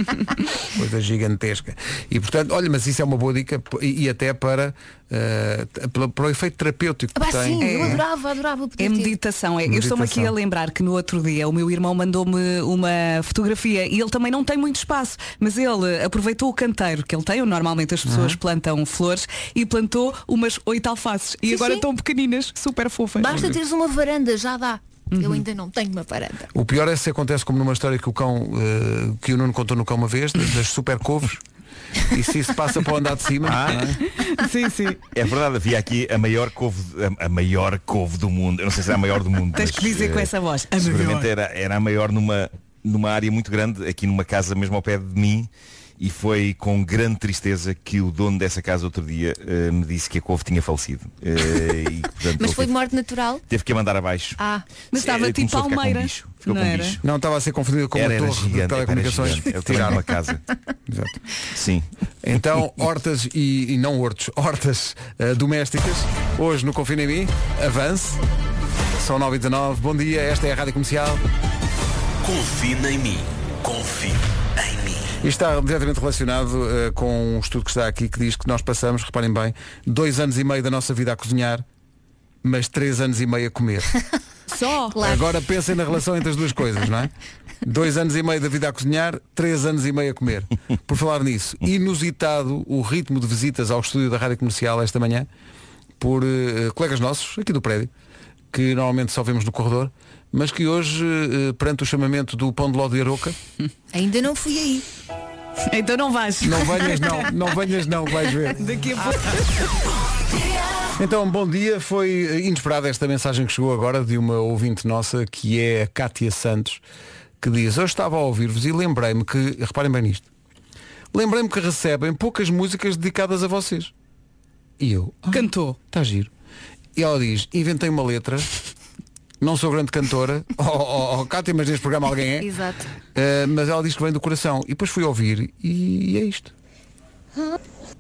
Coisa gigantesca. E portanto, olha, mas isso é uma boa dica p- e, e até para, eh, t- pela- para o efeito terapêutico Ah, que tem. sim, eu não é? adorava, adorava poder É ter. meditação, é. Eu estou-me aqui a Meditação. lembrar que no outro dia o meu irmão mandou-me uma fotografia e ele também não tem muito espaço, mas ele aproveitou o canteiro que ele tem, onde normalmente as Ah. pessoas plantam flores, e plantou umas oito alfaces. E Sim, agora sim. estão pequeninas, super fofas. Basta teres uma varanda, já dá. Uhum. Eu ainda não tenho uma varanda. O pior é se acontece como numa história que o cão eh, que o Nuno contou no cão uma vez, das das super couves, e se isso passa para o andar de cima. Ah, não é? Sim, sim. É verdade, havia aqui a maior couve, a, a maior couve do mundo. Eu não sei se era a maior do mundo. Tens mas, que dizer com eh, essa voz. A maior. Seguramente era, era a maior numa, numa área muito grande, aqui numa casa mesmo ao pé de mim. E foi com grande tristeza que o dono dessa casa outro dia eh, me disse que a couve tinha falecido. Eh, e, portanto, ele Mas foi de teve, morte natural? teve que a mandar abaixo. Ah, mas estava Eh, tipo começou a ficar com Almeida. bicho. Ficou não com era? bicho. Não, estava a ser confundida com Era, uma era torre gigante, de era telecomunicações. gigante. Eu Tiraram. tenho uma casa. Exato. Sim. Então, hortas e, e não hortos, hortas eh, domésticas, hoje no Confina em Mim, avance. São 9 e 19 bom dia, esta é a Rádio Comercial. Confina em mim. Confie em mim. E está diretamente relacionado eh, com um estudo que está aqui que diz que nós passamos, reparem bem, dois anos e meio da nossa vida a cozinhar, mas três anos e meio a comer. Só. Agora pensem na relação entre as duas coisas, não é? Dois anos e meio da vida a cozinhar, três anos e meio a comer. Por falar nisso, inusitado o ritmo de visitas ao estúdio da Rádio Comercial esta manhã por eh, colegas nossos, aqui do prédio, que normalmente só vemos no corredor, mas que hoje, eh, perante o chamamento do Pão de Ló de Aroca, Ainda não fui aí. Então não vais. não venhas não, não venhas não, vais ver. Daqui a pouco. Então, bom dia. Foi eh, inesperada esta mensagem que chegou agora de uma ouvinte nossa, que é a Cátia Santos, que diz, eu estava a ouvir-vos e lembrei-me que, reparem bem nisto, lembrei-me que recebem poucas músicas dedicadas a vocês. E eu, Cantou. está giro. E ela diz, inventei uma letra, não sou grande cantora, oh, oh, oh, Cátia, mas neste programa alguém é. Exato. Eh, mas ela diz que vem do coração. E depois fui ouvir e é isto.